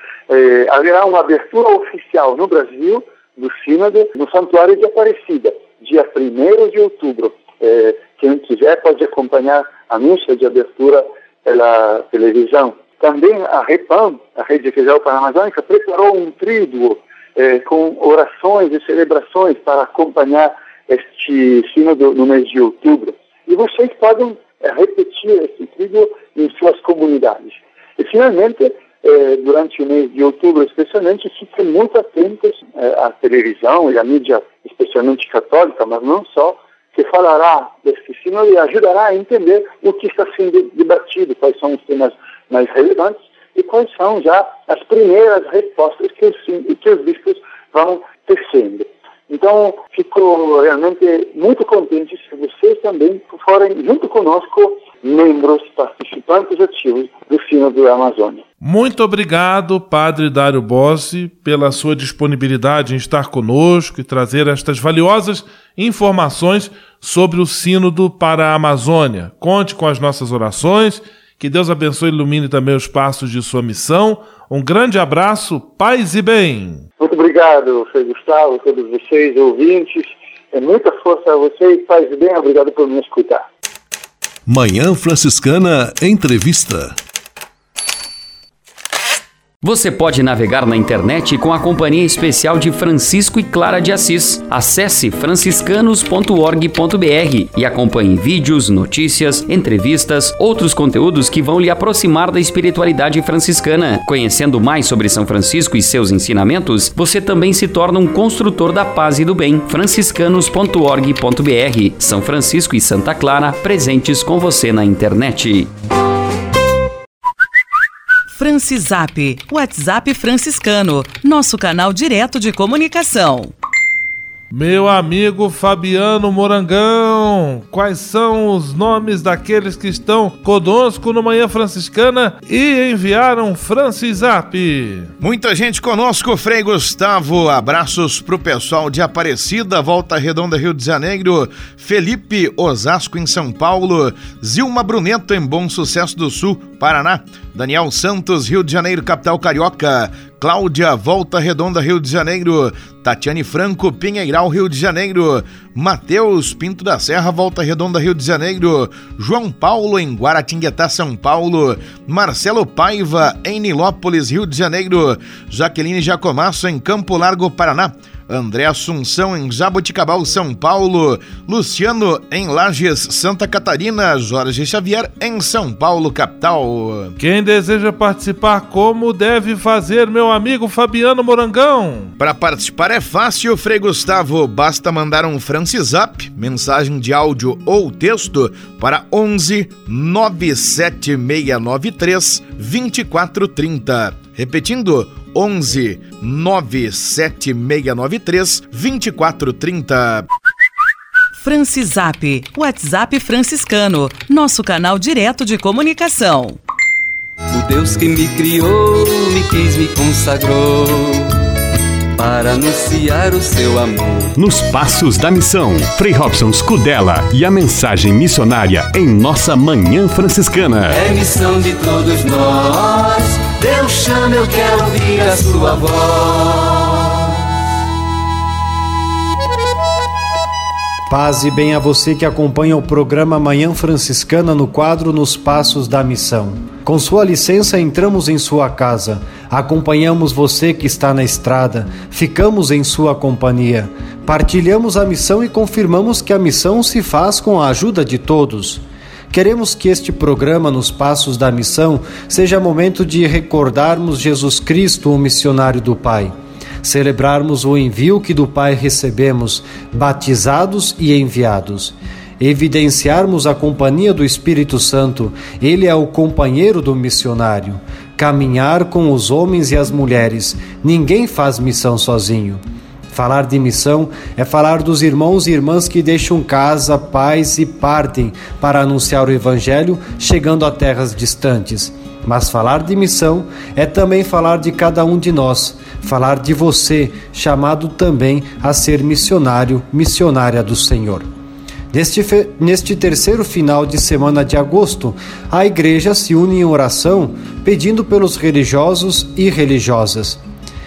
É, haverá uma abertura oficial no Brasil do Sínodo no Santuário de Aparecida, dia 1 de outubro. É, quem quiser pode acompanhar a missa de abertura pela televisão. Também a REPAM, a Rede Eclesial Panamazônica, preparou um tríduo é, com orações e celebrações para acompanhar este sínodo no mês de outubro. E vocês podem é, repetir esse trigo em suas comunidades. E, finalmente, é, durante o mês de outubro, especialmente, fiquem muito atentos é, à televisão e à mídia, especialmente católica, mas não só, que falará desse sínodo e ajudará a entender o que está sendo debatido, quais são os temas mais relevantes e quais são já as primeiras respostas que os, que os bispos vão tecendo. Então, fico realmente muito contente se vocês também forem, junto conosco, membros, participantes ativos do Sínodo da Amazônia. Muito obrigado, Padre Dário Bossi, pela sua disponibilidade em estar conosco e trazer estas valiosas informações sobre o Sínodo para a Amazônia. Conte com as nossas orações, que Deus abençoe e ilumine também os passos de sua missão. Um grande abraço, paz e bem. Muito obrigado, Frei Gustavo, todos vocês, ouvintes. É muita força a vocês, paz e bem, obrigado por me escutar. Manhã Franciscana Entrevista. Você pode navegar na internet com a companhia especial de Francisco e Clara de Assis. Acesse franciscanos.org.br e acompanhe vídeos, notícias, entrevistas, outros conteúdos que vão lhe aproximar da espiritualidade franciscana. Conhecendo mais sobre São Francisco e seus ensinamentos, você também se torna um construtor da paz e do bem. franciscanos.org.br. São Francisco e Santa Clara presentes com você na internet. Francisap, WhatsApp franciscano, nosso canal direto de comunicação. Meu amigo Fabiano Morangão, quais são os nomes daqueles que estão conosco no Manhã Franciscana e enviaram Francisap? Muita gente conosco, Frei Gustavo. Abraços pro pessoal de Aparecida, Volta Redonda, Rio de Janeiro, Felipe Osasco em São Paulo, Zilma Bruneto em Bom Sucesso do Sul, Paraná, Daniel Santos, Rio de Janeiro, capital carioca, Cláudia, Volta Redonda, Rio de Janeiro, Tatiane Franco, Pinheiral, Rio de Janeiro, Matheus Pinto da Serra, Volta Redonda, Rio de Janeiro, João Paulo, em Guaratinguetá, São Paulo, Marcelo Paiva, em Nilópolis, Rio de Janeiro, Jaqueline Jacomasso, em Campo Largo, Paraná, André Assunção em Jaboticabal, São Paulo, Luciano em Lages, Santa Catarina, Jorge Xavier em São Paulo, capital. Quem deseja participar, como deve fazer, meu amigo Fabiano Morangão? Para participar é fácil, Frei Gustavo, basta mandar um Francisap, mensagem de áudio ou texto para 11 97693 2430. Repetindo, 11 97693 2430. Francisap, WhatsApp franciscano, nosso canal direto de comunicação. O Deus que me criou, me quis, me consagrou para anunciar o seu amor. Nos Passos da Missão, Frei Robson Scudella e a mensagem missionária em nossa Manhã Franciscana. É missão de todos nós. Deus chama, eu quero ouvir a sua voz. Paz e bem a você que acompanha o programa Manhã Franciscana no quadro Nos Passos da Missão. Com sua licença, entramos em sua casa, acompanhamos você que está na estrada, ficamos em sua companhia, partilhamos a missão e confirmamos que a missão se faz com a ajuda de todos. Queremos que este programa Nos Passos da Missão seja momento de recordarmos Jesus Cristo, o missionário do Pai celebrarmos o envio que do Pai recebemos, batizados e enviados. Evidenciarmos a companhia do Espírito Santo, ele é o companheiro do missionário. Caminhar com os homens e as mulheres, ninguém faz missão sozinho. Falar de missão é falar dos irmãos e irmãs que deixam casa, pais e partem para anunciar o Evangelho, chegando a terras distantes. Mas falar de missão é também falar de cada um de nós, falar de você, chamado também a ser missionário, missionária do Senhor. Neste, neste terceiro final de semana de agosto, a igreja se une em oração pedindo pelos religiosos e religiosas.